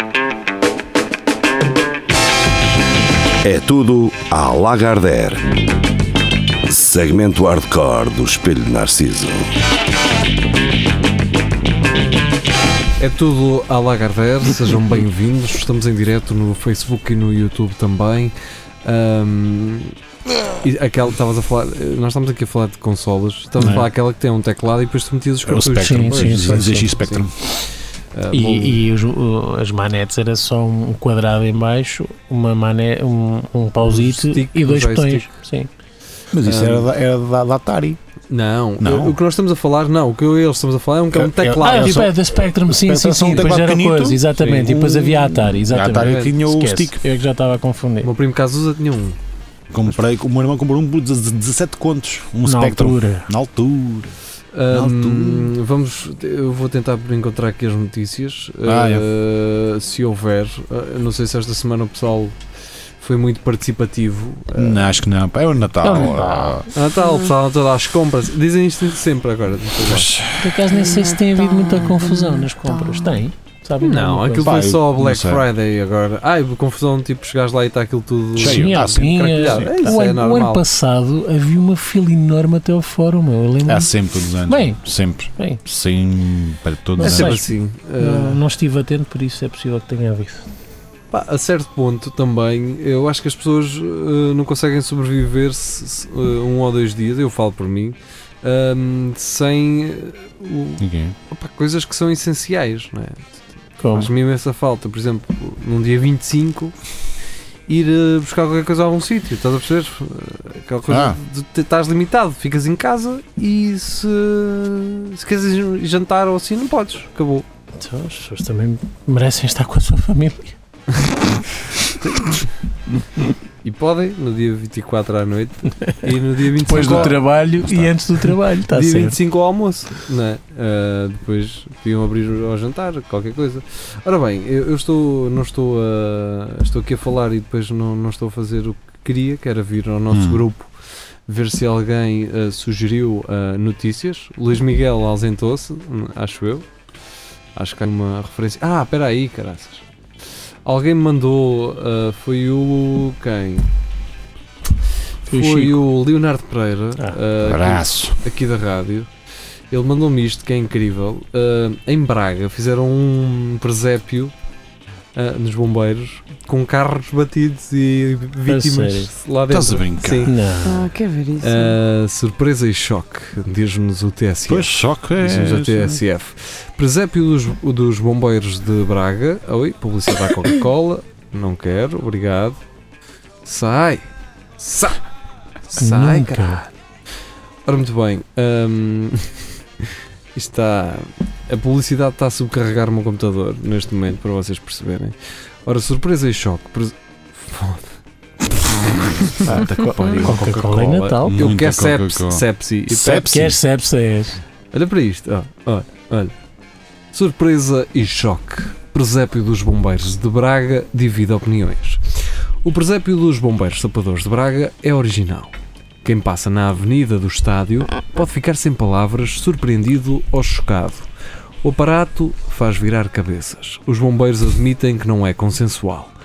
é tudo à Lagardère. Segmento hardcore do Espelho de Narciso. É tudo à Lagardère, sejam bem-vindos. Estamos em direto no Facebook e no YouTube também. Ahm, e aquela que estavas a falar, nós estamos aqui a falar de consolas, estamos Não a é? falar aquela que tem um teclado e depois tu metias os O cartuchos. Spectrum, Sim, sim, os sim, sim. ZX Spectrum. Ah, bom, E, e os- o- as manetes era só um quadrado em baixo, uma mané, um, um pausite Um stick, e dois um botões. Sim. Mas isso Ah. era, da, era da, da Atari. Não, Não. o que nós estamos a falar, não, o que eu e eles estamos a falar é um, é um É- teclado. ah, é tipo, só- é da Spectrum, sim, Spectrum sim, só um sim. Depois teclado era pequenito. coisa, exatamente. Sim. E depois havia a Atari, A exatamente. Atari tinha o Esquece. stick. Eu que já estava a confundir. O meu primo Casusa tinha um. Comprei, o meu irmão comprou um por 17 contos. Um Na Spectrum. altura. Na altura. Ahm, vamos, eu vou tentar encontrar aqui as notícias. Ah, Ah, Se houver, Ah, não sei se esta semana o pessoal foi muito participativo. Ah, Não, acho que não. pá, É o Natal. Não, não. Ah, Ah, tá, o pessoal toda às compras. Dizem isto sempre agora. depois lá. mas- Por acaso nem sei se tem havido muita confusão nas compras. Tem? Sabem Não, alguma aquilo foi coisa? Pá, eu só não Black sei. Friday agora. Ai, confusão, tipo, chegares lá e está aquilo tudo Cheio, Sim, tá há sempre pinhas. craquelhado. É, isso o, é ano, o ano normal. passado havia uma fila enorme até ao fórum. meu, Eu lembro. Há sempre todos os anos. Uhum. Bem. sempre. Bem. Sempre. Todos É os sempre anos. Mas- assim. Não, eh, Ah, não estive atento, por isso é possível que tenha havido. Pá, a certo ponto também, eu acho que as pessoas eh, não conseguem sobreviver se, se, eh, um ou dois dias, eu falo por mim, ahm, sem eh, o- Ninguém. opa, coisas que são essenciais, não é? Como? Faz-me imensa falta, por exemplo, num dia 25, ir eh, buscar qualquer coisa a algum sítio, estás a perceber? Eh, Aquela coisa Ah. de te- estás limitado, ficas em casa e se, se queres ir jantar ou assim, não podes, acabou. Então, as pessoas também merecem estar com a sua família. E podem, no dia 24 à noite e no dia 25 Depois do ao- trabalho e antes do trabalho, está dia Tá certo. 25 ao almoço, não é? Ah, depois podiam abrir ao jantar, qualquer coisa. Ora bem, eu, eu estou, não estou, a, estou aqui a falar e depois não, não estou a fazer o que queria, que era vir ao nosso Hum. grupo ver se alguém ah, sugeriu ah, notícias. Luís Miguel ausentou-se, hum, acho eu. Acho que há uma referência. Ah, espera aí, caraças. Alguém me mandou, ah, foi o quem? Foi o Foi Chico. o Leonardo Pereira, Ah, ah, que- Abraço. aqui da rádio. Ele mandou-me isto, que é incrível. Ah, em Braga fizeram um presépio ah, nos bombeiros com carros batidos e sério? vítimas lá dentro. Estás a brincar? Sim. Não. Ah, quer ver isso? Ah, surpresa e choque, diz-nos o TSF. Pois, choque. é- Diz-nos o TSF. Presépio dos, dos bombeiros de Braga. Oi, publicidade à Coca-Cola. Não quero, obrigado. Sai! Sai! Sai, Nunca. cara! Ora, muito bem. hum, isto está. A publicidade está a subcarregar o meu computador neste momento, para vocês perceberem. Ora, surpresa e choque. Pres- Foda. Ah, tá co- olha, Coca-Cola é Natal. Muita Eu quero sepsi. Coca-Cola. sepsi e Sepsi. Quer sepsa é. Olha para isto. ó, ó, olha. Surpresa e choque. Presépio dos Bombeiros de Braga divide opiniões. O presépio dos Bombeiros Sapadores de Braga é original. Quem passa na avenida do estádio pode ficar sem palavras, surpreendido ou chocado. O aparato faz virar cabeças. Os bombeiros admitem que não é consensual,